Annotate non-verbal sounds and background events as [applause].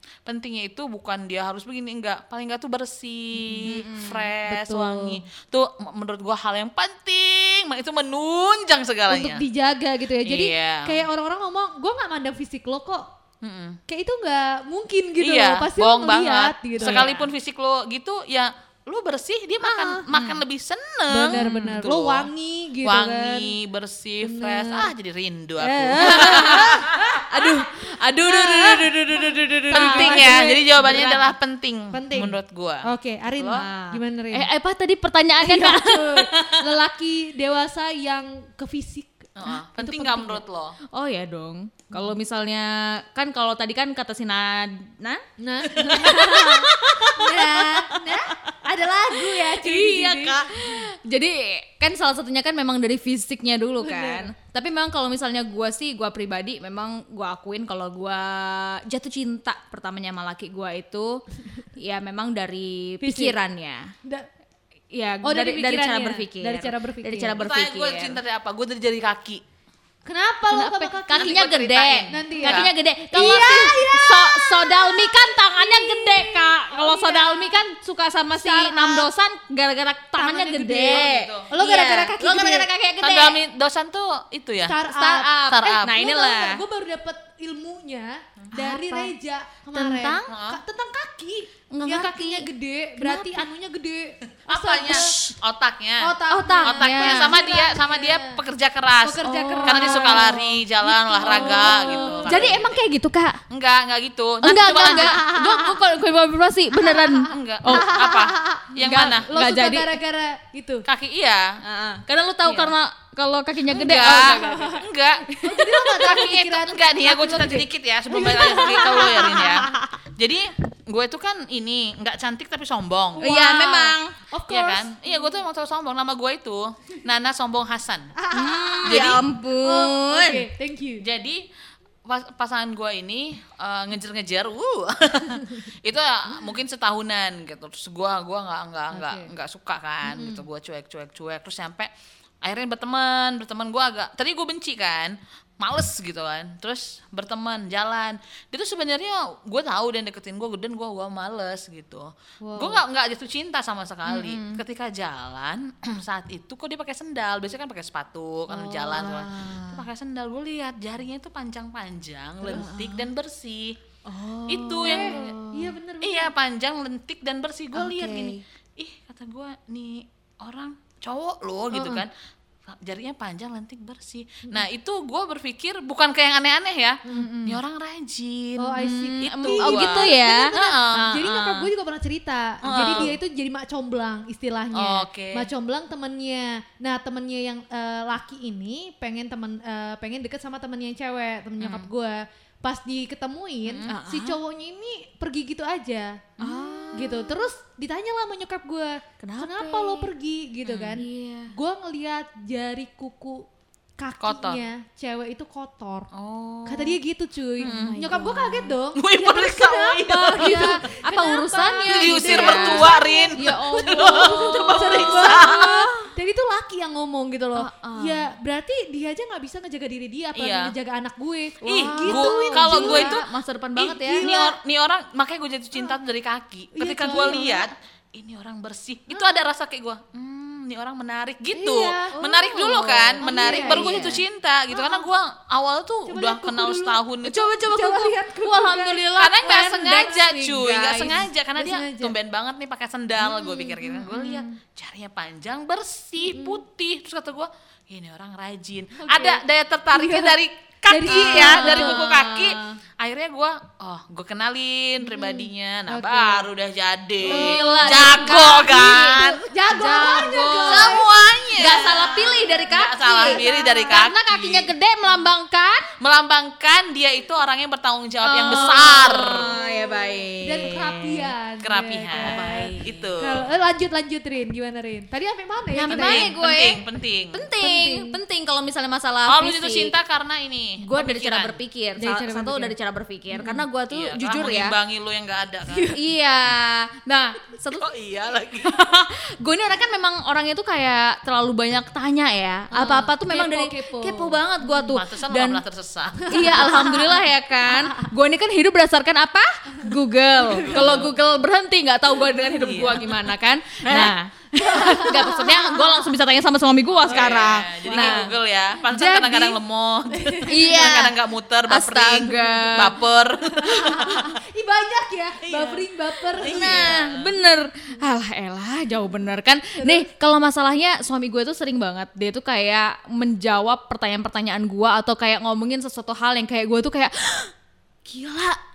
pentingnya itu bukan dia harus begini enggak paling enggak tuh bersih fresh Betul. wangi tuh menurut gua hal yang penting banget. itu menunjang Untuk segalanya dijaga gitu ya. Jadi Iya. kayak orang-orang ngomong, gue nggak mandang fisik lo kok. Mm-mm. Kayak itu nggak mungkin gitu iya loh. Pasti bohong lo banget ngeliat gitu. sekalipun fisik lo gitu ya lu bersih dia makan makan lebih seneng Benar-benar. gitu Lo loh. wangi gitu kan. wangi bersih fresh ah jadi rindu aku Eh. [laughs] Aduh, aduh, aduh, aduh, aduh, aduh, aduh, aduh, aduh, aduh. penting ya jadi jawabannya Berat. adalah penting, Penting. menurut gua Oke, Arin, Lo? gimana Rin? Eh, apa tadi pertanyaannya cuy. Lelaki dewasa yang ke fisik. Heeh, penting nggak menurut lo Oh ya dong. Kalau misalnya kan kalau tadi kan kata si Nana, Nah, [laughs] nah, nah, ada lagu ya cuy iya kak. Jadi kan salah satunya kan memang dari fisiknya dulu kan. Tapi memang kalau misalnya gua sih, gua pribadi memang gua akuin kalau gua jatuh cinta pertamanya sama laki gua itu [laughs] ya memang dari Fisik. pikirannya. Da- Ya Oh, dari dari, dari, cara berpikir. Dari cara berpikir. Dari cara berpikir. gue cinta dari apa gue dari jari kaki Kenapa lo Kenapa? sama kaki? Kakinya gede. Nanti ya. Kakinya gede. Kalau Iya, si so, Sodalmi kan tangannya gede, Kak. Kalau iya. Sodalmi kan suka sama si Startup. Namdosan gara-gara tangannya Tangannya gede. gede. gitu. Lo gara-gara kaki Lo gara-gara kakinya gede. Tandami dosan tuh itu ya Startup. Startup. Startup. Eh, nah inilah. Gue baru dapet ilmunya dari Apa? Reja kemarin. Tentang? Ka- tentang kaki. Nggak yang ngerti. kakinya gede, berarti anunya gede. apanya otaknya Otak. Otak. otaknya Ya. sama dia sama dia pekerja keras Pekerja keras. karena dia suka lari jalan Gitu. olahraga gitu Jadi emang kayak gitu, Kak? enggak enggak gitu Nanti Enggak, enggak, [laughs] enggak. Gue gue kalau gue konfirmasi beneran. [laughs] enggak oh apa yang Enggak. mana Lo Nggak suka jadi. gara-gara itu. kaki iya Heeh. Karena lu tahu Iya. karena kalau kakinya gede. enggak oh, enggak Jadi lo gak kakinya itu enggak nih ya gue kaki cerita sedikit ya sebelum balik lagi ke lo ya Rin ya jadi gue itu kan ini enggak cantik tapi sombong Iya, Wow. memang. Of Iya course. kan? Iya, gue tuh emang terlalu sombong. Nama gue itu Nana Sombong Hasan. [laughs] Hmm, Jadi- ya Oh, ampun. Oke, thank you. Jadi pas, pasangan gue ini eh, ngejar-ngejar, uh, [laughs] itu ya mungkin setahunan gitu. Terus gue gua nggak nggak nggak Oke. nggak suka kan, gitu. Gue cuek cuek cuek. Terus sampai akhirnya berteman, berteman gue agak. Tadi gue benci kan, males gitu kan. Terus berteman, jalan. Dia tuh sebenarnya gue tahu dan deketin gue, dan gue gua males gitu. Wow. Gue nggak nggak jatuh cinta sama sekali. Ketika jalan [clears throat] saat itu kok dia pakai sendal. Biasanya kan pakai sepatu kan Oh, jalan. Itu pakai sendal gue lihat jarinya itu panjang-panjang, lentik dan bersih. Oh. Itu yang Iya bener bener. iya panjang, lentik dan bersih. Gue lihat Oke. gini. Ih, kata gue nih orang cowok loh gitu kan. Jarinya panjang, lentik, bersih. Nah, itu gue berpikir bukan kayak yang aneh-aneh ya. Ini orang rajin. Oh, I see. Itu Oh gua. gitu ya. Heeh. Jadi nyokap gue juga pernah cerita. Heeh. Jadi dia itu jadi mak comblang istilahnya. Oke. Mak comblang temennya. Nah temennya yang eh, laki ini pengen temen eh, pengen deket sama temennya yang cewek, temen nyokap Hmm. gue. Pas diketemuin, si cowoknya ini pergi gitu aja. Gitu. Terus ditanya lah sama nyokap gue, Kenapa? lo pergi gitu kan? Iya. Gue ngeliat jari kuku kakinya cewek itu kotor. Oh. Kata dia gitu cuy. Nyokap gue kaget dong. Wih, Ya, kenapa? iya. Ya, [laughs] Apa kenapa? urusannya? Diusir gitu ya? mertua, Rin. Ya [laughs] Allah. Coba periksa. Dan itu laki yang ngomong gitu loh. Uh-uh. Ya berarti dia aja nggak bisa ngejaga diri dia, apalagi Iya. ngejaga anak gue. Ih, gitu. kalau gue itu masa depan banget ya. Nih, or- nih orang makanya gue jatuh cinta tuh dari kaki. Iya, Ketika gue lihat ini orang bersih, itu ada rasa kayak gue, hmm, nih orang menarik gitu Iya. menarik dulu kan menarik iya, baru gue iya. jatuh cinta gitu karena gue awal tuh Coba udah kenal dulu. setahun itu Coba coba Coba kuku. lihat Wah, alhamdulillah. karena nggak sengaja cuy nggak sengaja karena dia sengaja. tumben banget nih pakai sendal gue pikir gitu gue lihat jarinya panjang bersih putih terus kata gue ini orang rajin ada daya tertariknya Iya. dari kaki Dari- ya ah. dari kuku kaki akhirnya gue oh gue kenalin pribadinya nah Oke. baru udah jadi Gila, jago kan Jago, Jago. semuanya Gak salah pilih dari kaki. Nggak salah pilih dari kaki Karena kakinya gede melambangkan melambangkan dia itu orang yang bertanggung jawab yang besar Oh, ya baik. dan kerapian. Kerapihan Ya kan? itu Kalau eh, lanjut lanjut Rin, gimana Rin? Tadi sampai mana ya? Kita? mana? penting, gue. penting penting penting, penting kalau misalnya masalah oh lu fisik. jatuh cinta karena ini gue dari cara berpikir Dari cara satu berpikir. dari cara berpikir karena gue tuh Iya, jujur ya mengimbangi lu yang gak ada kan [laughs] iya nah satu oh iya lagi [laughs] gue ini orang kan memang orangnya tuh kayak terlalu banyak tanya ya apa apa tuh memang Kepo, dari kepo. kepo banget gue tuh dan tersesat [laughs] iya alhamdulillah ya kan gue ini kan hidup berdasarkan apa Google kalau Google berhenti nggak tahu gue dengan hidup gue Iya. gimana kan [laughs] nah nggak maksudnya gue langsung bisa tanya sama suami gue sekarang Oh, iya. jadi nah Google ya jadi- kadang-kadang lemot [laughs] Iya. kadang-kadang gak muter bapering Astaga. baper [laughs] Ih banyak ya, bapering baper. Nah, bener. Alah, elah, jauh bener kan. Nih, kalau masalahnya suami gue tuh sering banget. Dia tuh kayak menjawab pertanyaan-pertanyaan gue atau kayak ngomongin sesuatu hal yang kayak gue tuh kayak [gasps] gila,